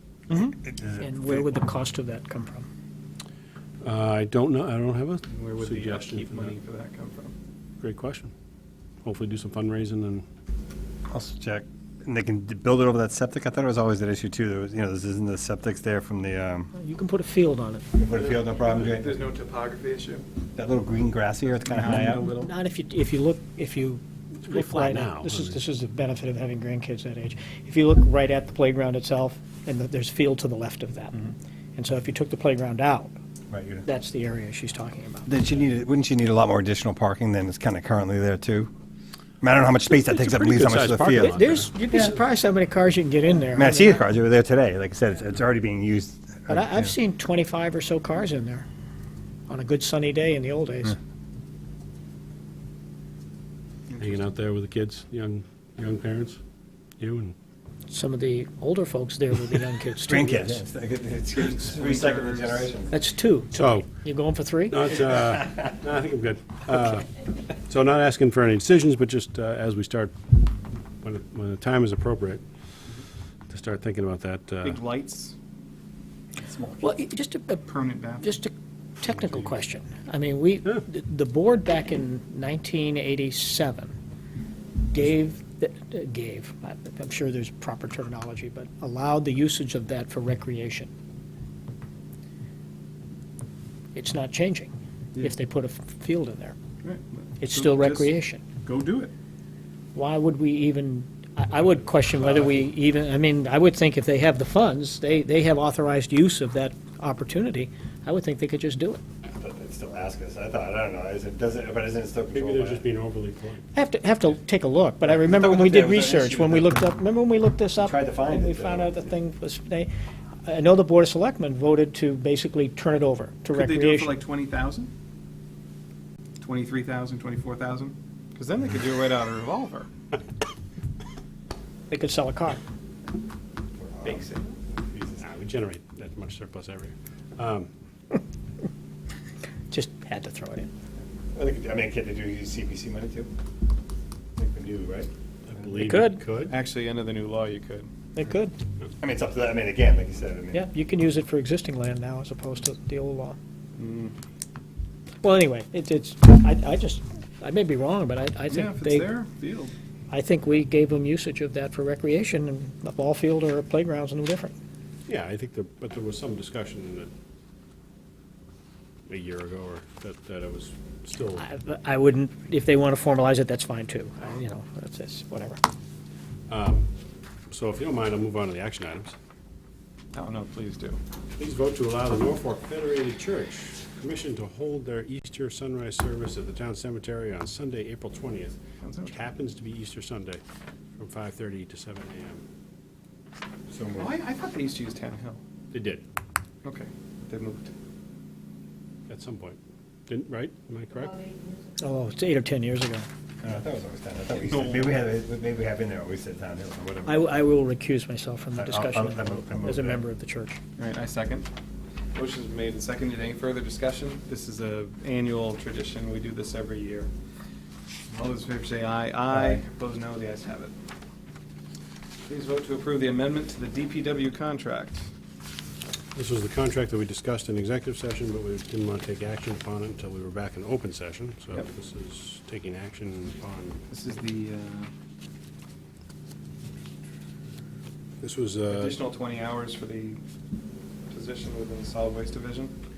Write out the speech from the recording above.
And where would the cost of that come from? uh, I don't know, I don't have Where a would the suggestion upkeep for that. money for that come from? Great question. Hopefully do some fundraising and, Also check, and they can d- build it over that septic. I thought it was always that issue too. There was, you know, this isn't the septic's there from the, um, You can put a field on it, put a field, no problem. great. There's no topography issue? That little green grass here, it's kind of high up. not if you, if you look, if you pretty look flat right now, now. This I is, mean. this is the benefit of having grandkids that age. If you look right at the playground itself, and the- there's field to the left of that. Mm-hmm. And so if you took the playground out, Right, you're- that's the area she's talking about. Then she needed, wouldn't she need a lot more additional parking than is kind of currently there too? I mean, I don't know how much space that It's a takes up and pretty leaves how much good-sized to the parking field. lot. I There's, you'd be surprised how many cars you can get in there. mean, I see the cars over there today. Like I said, it's, it's already being used. uh, But I, Yeah. I've seen 25 or so cars in there on a good sunny day in the old days. Hmm. hanging out there with the kids, young, young parents, you and Some of the older folks there will be young kids too. Grandkids. yes. It's- it's Recycling the generation. That's two. so. You going for three? Not, uh, no, I think I'm good. Uh, So not asking for any decisions, but just uh, as we start, when, when the time is appropriate, to start thinking about that. uh, Big lights, Well, it- just a, a- permanent bathroom. just a technical question. I mean, we, Yeah. the the board back in 1987 gave, the- uh, gave, I- I'm sure there's proper terminology, but allowed the usage of that for recreation. It's not changing if they put a f- field in there. Right. It's So still just recreation. Go do it. Why would we even, I I would question whether Uh. we even, I mean, I would think if they have the funds, they, they have authorized use of that opportunity, I would think they could just do it. But they'd still ask us. I thought, I don't know, is it, does it, but isn't it still Maybe controlled they're by- just being overly polite. Have to, have to take a look, but I remember thought we when we looked at did it with that research, issue when we with looked up, remember when we looked this up? Tried to find And we it, found uh, out the thing was, they, I know the Board of Selectmen voted to basically turn it over to Could they do it for recreation. like 20,000? 23,000, 24,000? Because then they could do it right out of a revolver. They could sell a car. Bake sale. Nah, We generate that much surplus every year. Just had to throw it in. I think- I mean, can they do use CPC money too? I think they do, right? I believe could. it Could. Actually, under the new law, you could. They could, I mean, it's up to that, I mean, again, like you said, I mean. yeah, you can use it for existing land now as opposed to the old law. Well, anyway, it- it's, I, I just, I may be wrong, but I, I Yeah, if think it's they, there, field. I think we gave them usage of that for recreation, and a ball field or a playground's no different. Yeah, I think, there- but there was some discussion in it a year ago, or that, that it was still, I- I wouldn't, if they want to formalize it, that's fine too, I- you know, that's, that's, whatever. so if you don't mind, I'll move on to the action items. No, Oh, no, please do. Please vote to allow the Norfolk Federated Church Commission to hold their Easter sunrise service at the town cemetery on Sunday, April 20th, which happens to be Easter Sunday, from 5:30 to 7 a.m. So moved. Oh, I, I thought they used to use Town Hill. They did, Okay, they moved. at some point. Didn't, right? Am I correct? Oh, it's eight or 10 years ago. No, I thought it was always down, I thought we used to, maybe we had, maybe we have in there, always said downhill or whatever. I, I will recuse myself from the I'll- discussion I'll- I'll- I'll move as a that. member of the church. All right, I second. Motion's made and seconded. Any further discussion? This is a annual tradition. We do this every year. All those in favor say aye. Aye. Aye. Opposed, no. The ayes have it. Please vote to approve the amendment to the DPW contract. This was the contract that we discussed in executive session, but we didn't want to take action upon it until we were back in open session. So Yep. this is taking action upon, This is the uh, this was, uh, additional 20 hours for the position within the solid waste division